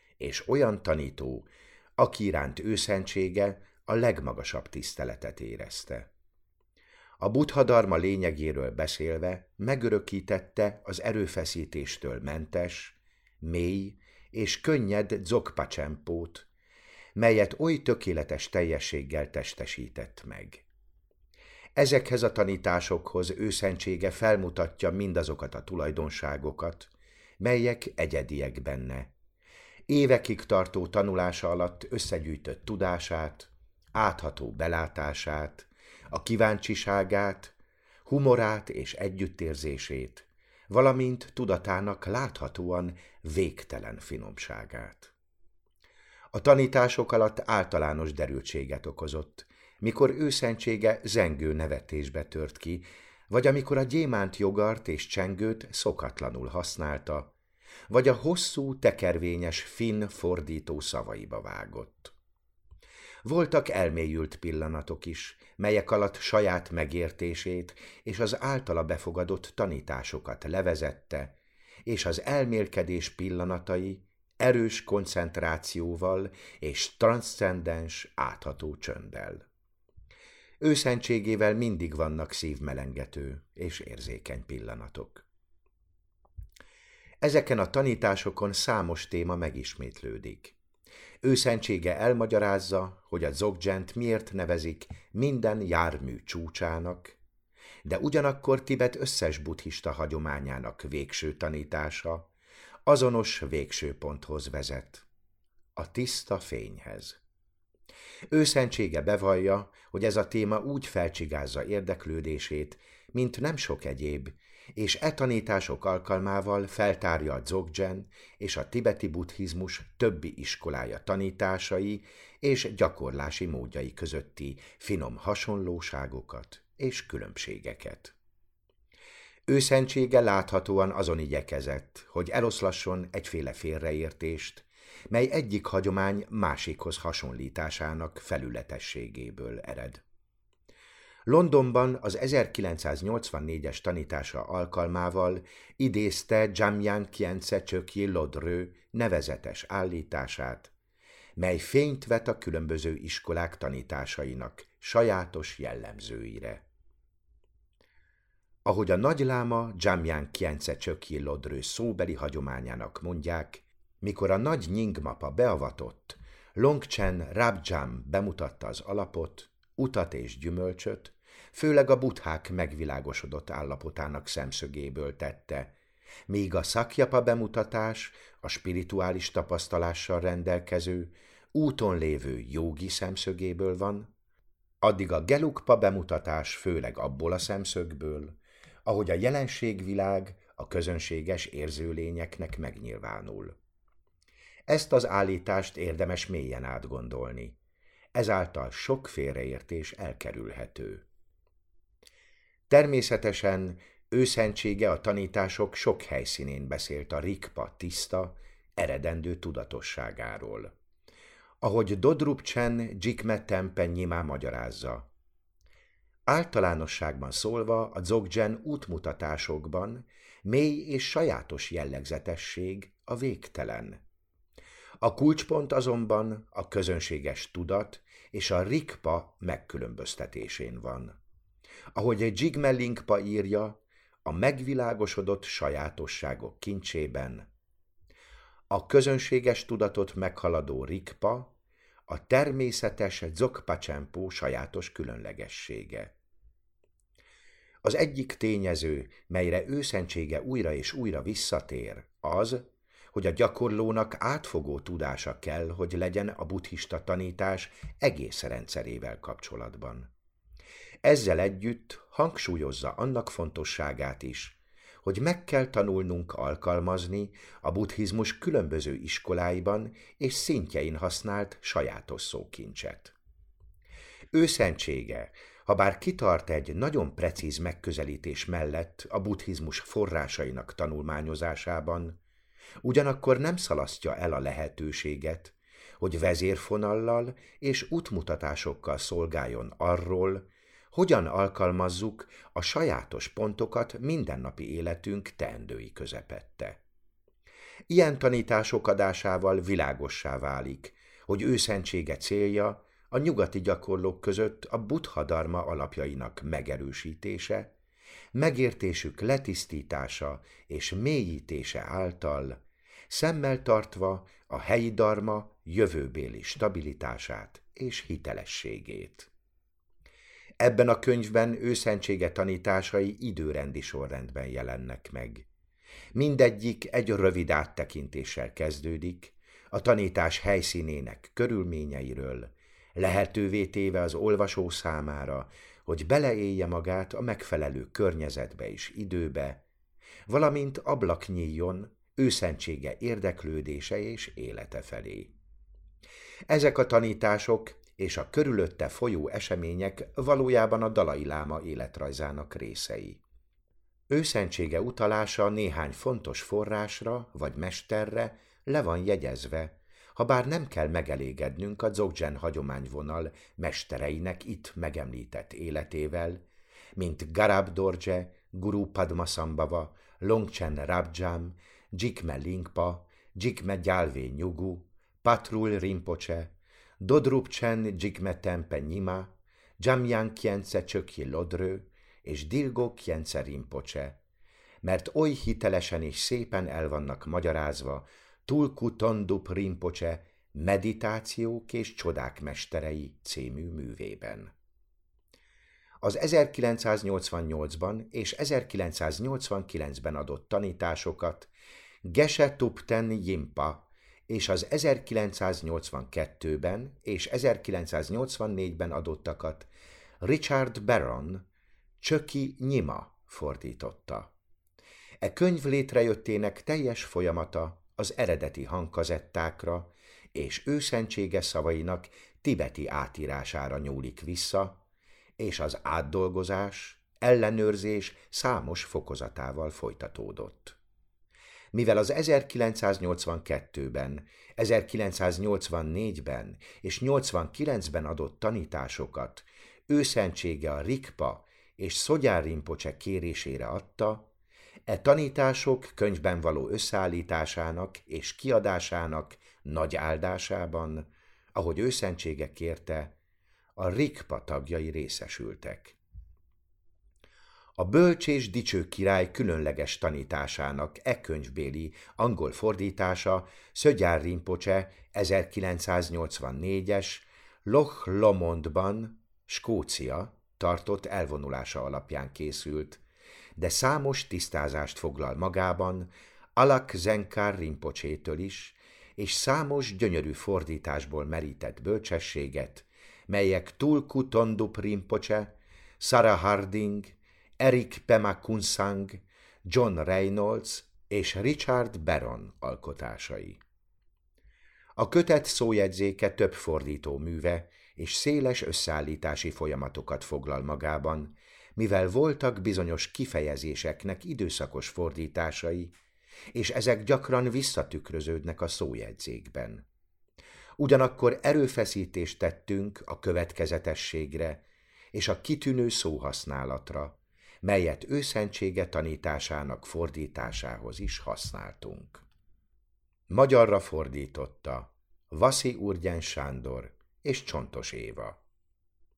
és olyan tanító, aki iránt őszentsége a legmagasabb tiszteletet érezte. A buddha dharma lényegéről beszélve megörökítette az erőfeszítéstől mentes, mély és könnyed dzogpacsempót, melyet oly tökéletes teljességgel testesített meg. Ezekhez a tanításokhoz őszentsége felmutatja mindazokat a tulajdonságokat, melyek egyediek benne. Évekig tartó tanulása alatt összegyűjtött tudását, átható belátását, a kíváncsiságát, humorát és együttérzését, valamint tudatának láthatóan végtelen finomságát. A tanítások alatt általános derültséget okozott, mikor őszentsége zengő nevetésbe tört ki, vagy amikor a gyémánt jogart és csengőt szokatlanul használta, vagy a hosszú, tekervényes finn fordító szavaiba vágott. Voltak elmélyült pillanatok is, melyek alatt saját megértését és az általa befogadott tanításokat levezette, és az elmélkedés pillanatai erős koncentrációval és transzcendens átható csönddel. Őszentségével mindig vannak szívmelengető és érzékeny pillanatok. Ezeken a tanításokon számos téma megismétlődik. Őszentsége elmagyarázza, hogy a Dzogdzsent miért nevezik minden jármű csúcsának, de ugyanakkor Tibet összes buddhista hagyományának végső tanítása azonos végső ponthoz vezet, a tiszta fényhez. Őszentsége bevallja, hogy ez a téma úgy felcsigázza érdeklődését, mint nem sok egyéb, és e tanítások alkalmával feltárja a Dzogchen és a tibeti buddhizmus többi iskolája tanításai és gyakorlási módjai közötti finom hasonlóságokat és különbségeket. Őszentsége láthatóan azon igyekezett, hogy eloszlasson egyféle félreértést, mely egyik hagyomány másikhoz hasonlításának felületességéből ered. Londonban az 1984-es tanítása alkalmával idézte Jamyan Kience Csökyi Lodrő nevezetes állítását, mely fényt vet a különböző iskolák tanításainak sajátos jellemzőire. Ahogy a nagyláma Jamyan Kience Csökyi Lodrő szóbeli hagyományának mondják, mikor a nagy nyingmapa beavatott, Longchen Rabjam bemutatta az alapot, utat és gyümölcsöt, főleg a buthák megvilágosodott állapotának szemszögéből tette, míg a szakjapa bemutatás a spirituális tapasztalással rendelkező, úton lévő jogi szemszögéből van, addig a gelukpa bemutatás főleg abból a szemszögből, ahogy a jelenségvilág a közönséges érzőlényeknek megnyilvánul. Ezt az állítást érdemes mélyen átgondolni. Ezáltal sok félreértés elkerülhető. Természetesen őszentsége a tanítások sok helyszínén beszélt a rikpa tiszta, eredendő tudatosságáról. Ahogy Dodrupcsen Jikme Tempen nyimá magyarázza. Általánosságban szólva a Dzogchen útmutatásokban mély és sajátos jellegzetesség a végtelen. A kulcspont azonban a közönséges tudat és a rikpa megkülönböztetésén van. Ahogy egy Jigme Linkpa írja, a megvilágosodott sajátosságok kincsében, a közönséges tudatot meghaladó rikpa, a természetes Dzogpa sajátos különlegessége. Az egyik tényező, melyre őszentsége újra és újra visszatér, az, hogy a gyakorlónak átfogó tudása kell, hogy legyen a buddhista tanítás egész rendszerével kapcsolatban. Ezzel együtt hangsúlyozza annak fontosságát is, hogy meg kell tanulnunk alkalmazni a buddhizmus különböző iskoláiban és szintjein használt sajátos szókincset. Őszentsége, ha bár kitart egy nagyon precíz megközelítés mellett a buddhizmus forrásainak tanulmányozásában, ugyanakkor nem szalasztja el a lehetőséget, hogy vezérfonallal és útmutatásokkal szolgáljon arról, hogyan alkalmazzuk a sajátos pontokat mindennapi életünk teendői közepette. Ilyen tanítások adásával világossá válik, hogy őszentsége célja a nyugati gyakorlók között a buddha dharma alapjainak megerősítése, megértésük letisztítása és mélyítése által, szemmel tartva a helyi darma jövőbéli stabilitását és hitelességét. Ebben a könyvben őszentsége tanításai időrendi sorrendben jelennek meg. Mindegyik egy rövid áttekintéssel kezdődik, a tanítás helyszínének körülményeiről, lehetővé téve az olvasó számára, hogy beleélje magát a megfelelő környezetbe és időbe, valamint ablak nyíljon őszentsége érdeklődése és élete felé. Ezek a tanítások és a körülötte folyó események valójában a Dalai Láma életrajzának részei. Őszentsége utalása néhány fontos forrásra vagy mesterre le van jegyezve, ha bár nem kell megelégednünk a Dzogchen hagyományvonal mestereinek itt megemlített életével, mint Garab Dorje, Guru Padmasambhava, Longchen Rabjam, Jikme Lingpa, Jikme Gyalvé Nyugu, Patrul Rinpoche, Dodrupchen Jikme Tempe Nyima, Jamyang Kjence Csöki Lodrő és Dilgo Kjence Rinpoche, mert oly hitelesen és szépen el vannak magyarázva Tulku Tondup Rinpoche Meditációk és csodák mesterei című művében. Az 1988-ban és 1989-ben adott tanításokat Geshe Tupten Jimpa és az 1982-ben és 1984-ben adottakat Richard Barron Csöki Nyima fordította. E könyv létrejöttének teljes folyamata az eredeti hangkazettákra és őszentsége szavainak tibeti átírására nyúlik vissza, és az átdolgozás, ellenőrzés számos fokozatával folytatódott. Mivel az 1982-ben, 1984-ben és 89-ben adott tanításokat őszentsége a Rikpa és Szogyár Rinpoche kérésére adta, E tanítások könyvben való összeállításának és kiadásának nagy áldásában, ahogy őszentsége kérte, a Rikpa tagjai részesültek. A bölcs és dicső király különleges tanításának e könyvbéli angol fordítása Szögyár Rinpoche 1984-es Loch Lomondban, Skócia tartott elvonulása alapján készült, de számos tisztázást foglal magában, Alak Zenkár Rimpocsétől is, és számos gyönyörű fordításból merített bölcsességet, melyek Tulku Tondup Rinpoche, Sarah Harding, Eric Pema Kunsang, John Reynolds és Richard Baron alkotásai. A kötet szójegyzéke több fordító műve és széles összeállítási folyamatokat foglal magában, mivel voltak bizonyos kifejezéseknek időszakos fordításai, és ezek gyakran visszatükröződnek a szójegyzékben. Ugyanakkor erőfeszítést tettünk a következetességre és a kitűnő szóhasználatra, melyet őszentsége tanításának fordításához is használtunk. Magyarra fordította Vaszi Urgyen Sándor és Csontos Éva.